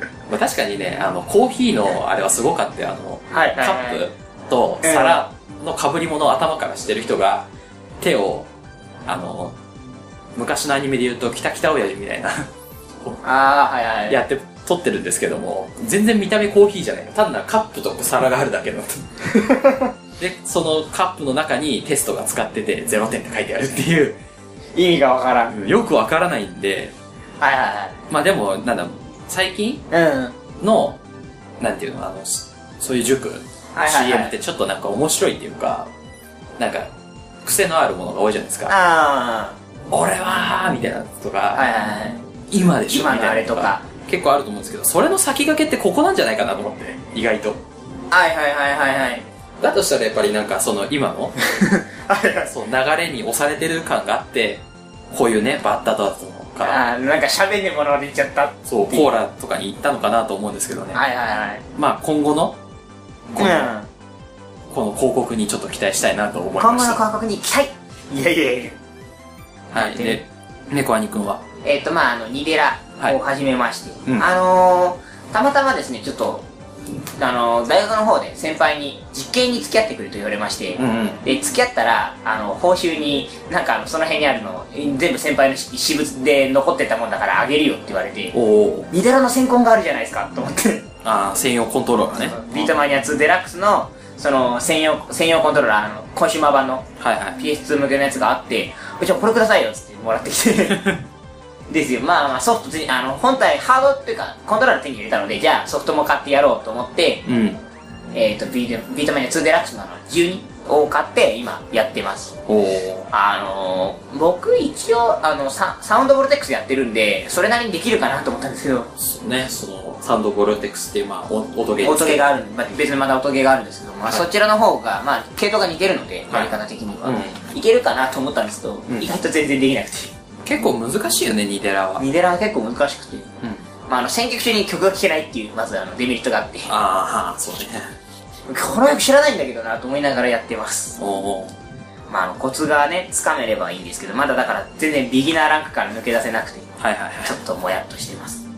まあ確かにね、あの、コーヒーのあれはすごかったよあの、はいカップとええ皿の被り物を頭からしてる人が、手を、あの、昔のアニメで言うと、キタキタ親父みたいな、ああ、はいはい。やって、撮ってるんですけども、全然見た目コーヒーじゃない。単なるカップと皿があるだけ の。で、そのカップの中にテストが使ってて、0点って書いてあるっていう、意味がわからん。よくわからないんで、はいはまあでも、なんだ、最近いはい。うん。の、なんていうの、あの、そそういう塾、はいはい CM ってちょっとなんか面白いっていうか、なんか、癖のあるものが多いじゃないですか。あ俺はーみたいなとか、あ、はいはいはい。今でしょ今みのあたいれなとか。結構あると思うんですけど、それの先駆けってここなんじゃないかなと思って、意外と。はいはいはいはいはい。だとしたらやっぱりなんかその今の、はいはい。そう流れに押されてる感があって、こういうね、バッタだとか、ああ、なんか喋んねえものが出ちゃった。はそう、コーラとかに行ったのかなと思うんですけどねい。はいはい。まあ今後の、このうん。この広告にちょっと期待したいなと思い今ま後した。の広告に期待いやいやいや。はい。で、猫兄くんは。えっ、と、まあ、あの、ニデラはいを始めまして、うんあのー、たまたまですね、ちょっと、あのー、大学の方で先輩に実験に付き合ってくると言われまして、んうん。で、付き合ったら、あの、報酬に、なんかあの、その辺にあるの、全部先輩の私私物で残ってたもんだからあげるよって言われて、おお。ニデラの先婚があるじゃないですか、と思って。ああ、専用コントローラーね。ビートマニア2デラックスの、その、専用、専用コントローラー、あの、コンシューマー版のはいはい。 PS2 向けのやつがあって、じゃあこれくださいよっつってもらってきて。ですよ。まあまあソフトつい、あの、本体、ハードっていうか、コントローラー手に入れたので、じゃあソフトも買ってやろうと思って、うん。ええっ、とビート、ビートマニア2デラックスのあの12を買って、今やってます。おーあのー僕一応、あのサ、サウンドボルテックスやってるんで、それなりにできるかなと思ったんですけ ど、そうね、その、サンドボルテックスっていう、まあ、お音ゲー音ゲーがあるんで、まあ、別にまだ音ゲーがあるんですけど、まはあ、いそちらの方が、まあ、系統が似てるので、はやいり方的には、ういけるかなと思ったんですけど、ん意外と全然できなくて。結構難しいよね、ニデラは。ニデラは結構難しくて、うん。まあ、あの、選曲中に曲が聴けないっていう、まずあの、デメリットがあって、こああ、そうね。の曲知らないんだけどなと思いながらやってます。おお。まあ、あの、コツがね、掴めればいいんですけど、まだだから全然ビギナーランクから抜け出せなくて、はいはいはい。ちょっともやっとしてます。